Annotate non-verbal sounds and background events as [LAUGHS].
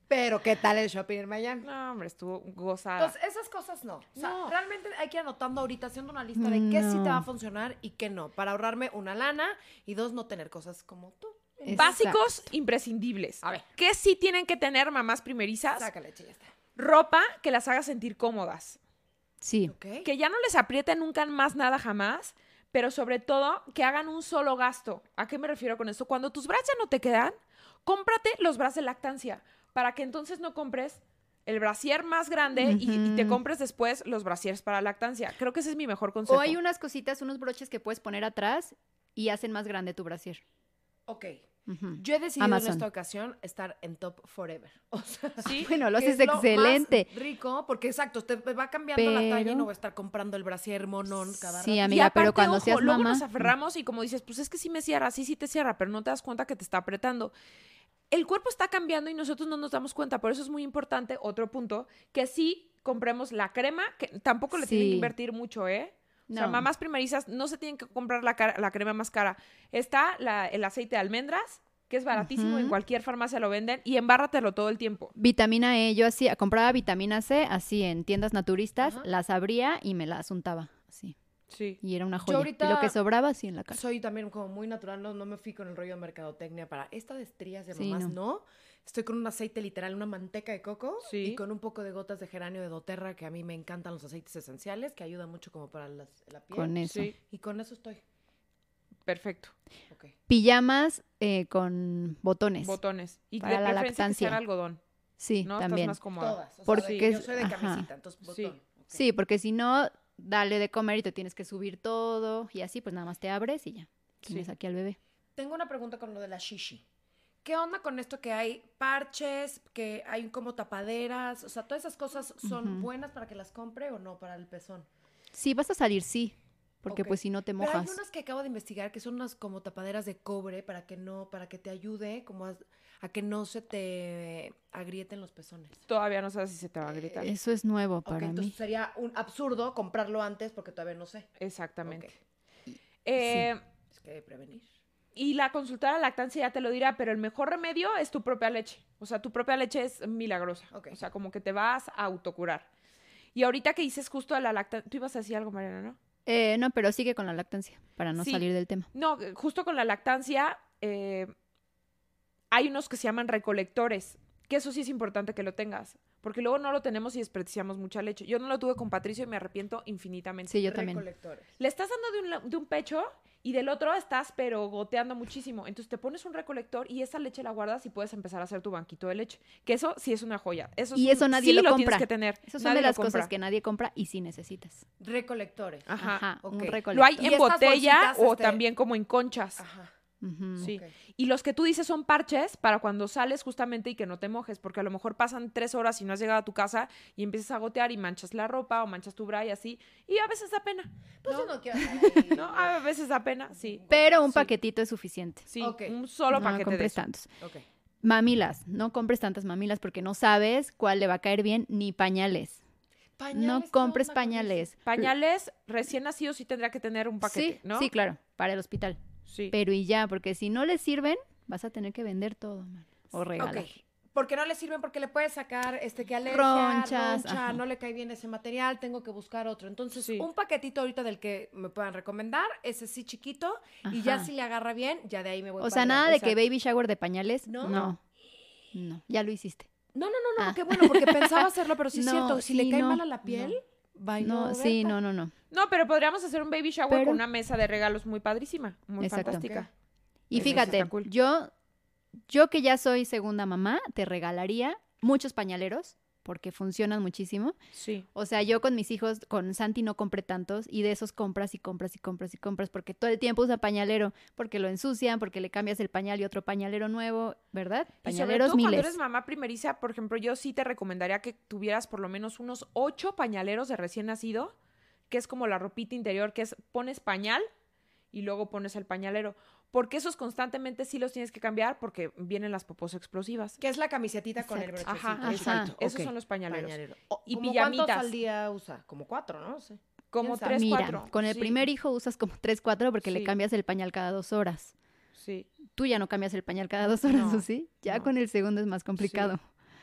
Pero, ¿qué tal el shopping en Miami? No, hombre, estuvo gozada. Entonces, esas cosas Ah. no. O sea, No. realmente hay que ir anotando ahorita, haciendo una lista de qué sí te No. va a funcionar y qué no. Para ahorrarme una lana y dos, no tener cosas como tú. es- Básicos imprescindibles. A ver. ¿Qué sí tienen que tener mamás primerizas? Sácale, che, ya está. Ropa que las haga sentir cómodas. Sí. ¿Ok? Que ya no les apriete nunca más nada jamás, pero sobre todo que hagan un solo gasto. ¿A qué me refiero con esto? Cuando tus bras ya no te quedan, cómprate los bras de lactancia para que entonces no compres el brasier más grande y- y, te Ujú. compres después los brasiers para lactancia. Creo que ese es mi mejor consejo. O hay unas cositas, unos broches que puedes poner atrás y hacen más grande tu brasier. Ok. Ujú. Yo he decidido en Amazon. esta ocasión estar en top forever. [LAUGHS] O sea, Sí. Bueno, lo que haces es más excelente. rico, porque exacto, te va cambiando la talla y Pero- no voy a estar comprando el brasier monón cada Sí, rato. amiga, Y aparte, pero cuando ojo, seas luego mamá. nos aferramos y como dices, pues es que sí me cierra, sí, sí te cierra, pero no te das cuenta que te está apretando. El cuerpo está cambiando y nosotros no nos damos cuenta, por eso es muy importante, otro punto, que sí compremos la crema, que tampoco le tienen que Sí. invertir mucho, ¿eh? O sea, No. mamás primerizas no se tienen que comprar la, cara- la crema más cara. Está la- el aceite de almendras, que es baratísimo, en Ujú. cualquier farmacia lo venden, y embárratelo todo el tiempo. Vitamina E, yo así compraba vitamina C así en tiendas naturistas, Ajá. las abría y me las untaba así. Sí. Y era una joya. ahorita- Y lo que sobraba así en la casa. Soy también como muy natural, no, no me fui con el rollo de mercadotecnia para esta de estrías de Sí, mamás, no. no. Estoy con un aceite literal, una manteca de coco Sí. y con un poco de gotas de geranio de doterra, que a mí me encantan los aceites esenciales, que ayuda mucho como para las- la piel. Con e- eso. Sí, Y con eso estoy. perfecto. Ok. Pijamas eh, con botones. Botones. Y Para de la preferencia que sean lactancia. algodón, sí, ¿no? Estás también. más cómoda. Todas. o sea, Porque de- yo es- soy de ajá. camisita, entonces botón. Sí. ok. Sí, porque si no, dale de comer y te tienes que subir todo y así, pues nada más te abres y ya. Tienes Sí. aquí al bebé. Tengo una pregunta con lo de la shishi. ¿Qué onda con esto que hay parches, que hay como tapaderas? O sea, todas esas cosas son Ujú. buenas para que las compre o no para el pezón. Sí, vas a salir, sí. Porque Ok. pues si no te Pero hay mojas. unas que acabo de investigar que son unas como tapaderas de cobre para que no, para que te ayude como a, a que no se te agrieten los pezones. Todavía no sabes si se te va a gritar. Eso es nuevo Ok, para entonces mí. sería un absurdo comprarlo antes porque todavía no sé. Exactamente. Ok, Eh, Es que prevenir. Y la consultora de lactancia ya te lo dirá, pero el mejor remedio es tu propia leche. O sea, tu propia leche es milagrosa. Ok. O sea, como que te vas a autocurar. Y ahorita que dices justo de la lactancia, tú ibas a decir algo, Mariana, ¿no? Eh, no, pero sigue con la lactancia para no Sí. salir del tema. No, eh, justo con la lactancia eh, hay unos que se llaman recolectores, que eso sí es importante que lo tengas. Porque luego no lo tenemos y desperdiciamos mucha leche. Yo no lo tuve con Patricio y me arrepiento infinitamente. Sí, yo también. Recolectores. Le estás dando de un, la- de un pecho y del otro estás pero goteando muchísimo. Entonces te pones un recolector y esa leche la guardas y puedes empezar a hacer tu banquito de leche. Que eso sí es una joya. Eso es Y un- eso nadie sí lo tienes compra. que tener. Esas son Nadie de lo las cosas compra. que nadie compra y sí necesitas. Recolectores. Ajá. Ajá, un ok. recolector. Lo hay Y en estas botella bolsitas, o este- ah. también como en conchas. Ajá. Ujú. Sí. ok. Y los que tú dices son parches para cuando sales justamente y que no te mojes, porque a lo mejor pasan tres horas y no has llegado a tu casa y empiezas a gotear y manchas la ropa o manchas tu bra y así. Y a veces da pena. Pues No. yo no [LAUGHS] quiero estar ahí. No, a veces da pena, sí. Pero un Sí. paquetito es suficiente. Sí, Ok. un solo no paquete de compres eso. tantos. Ok. Mamilas, no compres tantas mamilas porque no sabes cuál le va a caer bien ni pañales. Pañales, no ¿qué compres onda con eso? pañales. Pañales recién nacidos sí tendrá que tener un paquete, sí, ¿no? sí, claro, para el hospital. Sí. Pero y ya, porque si no les sirven, vas a tener que vender todo, man, o regalar. Ok. Porque no le sirven, porque le puedes sacar este que alergia, Ronchas, roncha, ajá. no le cae bien ese material, tengo que buscar otro. Entonces, Sí. un paquetito ahorita del que me puedan recomendar, ese sí chiquito, y ya Ajá. si le agarra bien, ya de ahí me voy O sea, para allá. nada de que Exacto. baby shower de pañales. No. No. No. ya lo hiciste. No, no, no, no, Ah. qué bueno, porque pensaba hacerlo, pero sí [LAUGHS] es No, cierto, si le sí, cae no, mal a la no. piel, va y No, sí, Berta. no, no, no. No, pero podríamos hacer un baby shower Pero- con una mesa de regalos muy padrísima, muy Exacto. fantástica. Y Eso sí fíjate, está cool. yo, yo que ya soy segunda mamá, te regalaría muchos pañaleros porque funcionan muchísimo. Sí. O sea, yo con mis hijos, con Santi no compré tantos y de esos compras y compras y compras y compras porque todo el tiempo usa pañalero, porque lo ensucian, porque le cambias el pañal y otro pañalero nuevo, ¿verdad? Y sobre Pañaleros todo miles. cuando eres mamá primeriza, por ejemplo, yo sí te recomendaría que tuvieras por lo menos unos ocho pañaleros de recién nacido, que es como la ropita interior, que es pones pañal y luego pones el pañalero. Porque esos constantemente sí los tienes que cambiar porque vienen las popos explosivas. Que es la camisetita con el brochecito. Ajá, Ajá. exacto. Esos ok. son los pañaleros. Pañalero. O- Y ¿cómo pijamitas. ¿Cuántos al día usa? Como cuatro, ¿no? Sí. Como Piensa. tres, Mira, cuatro. con el Sí, primer hijo usas como tres, cuatro porque Sí. le cambias el pañal cada dos horas. Sí. Tú ya no cambias el pañal cada dos horas, No, ¿o sí? Ya no. con el segundo es más complicado.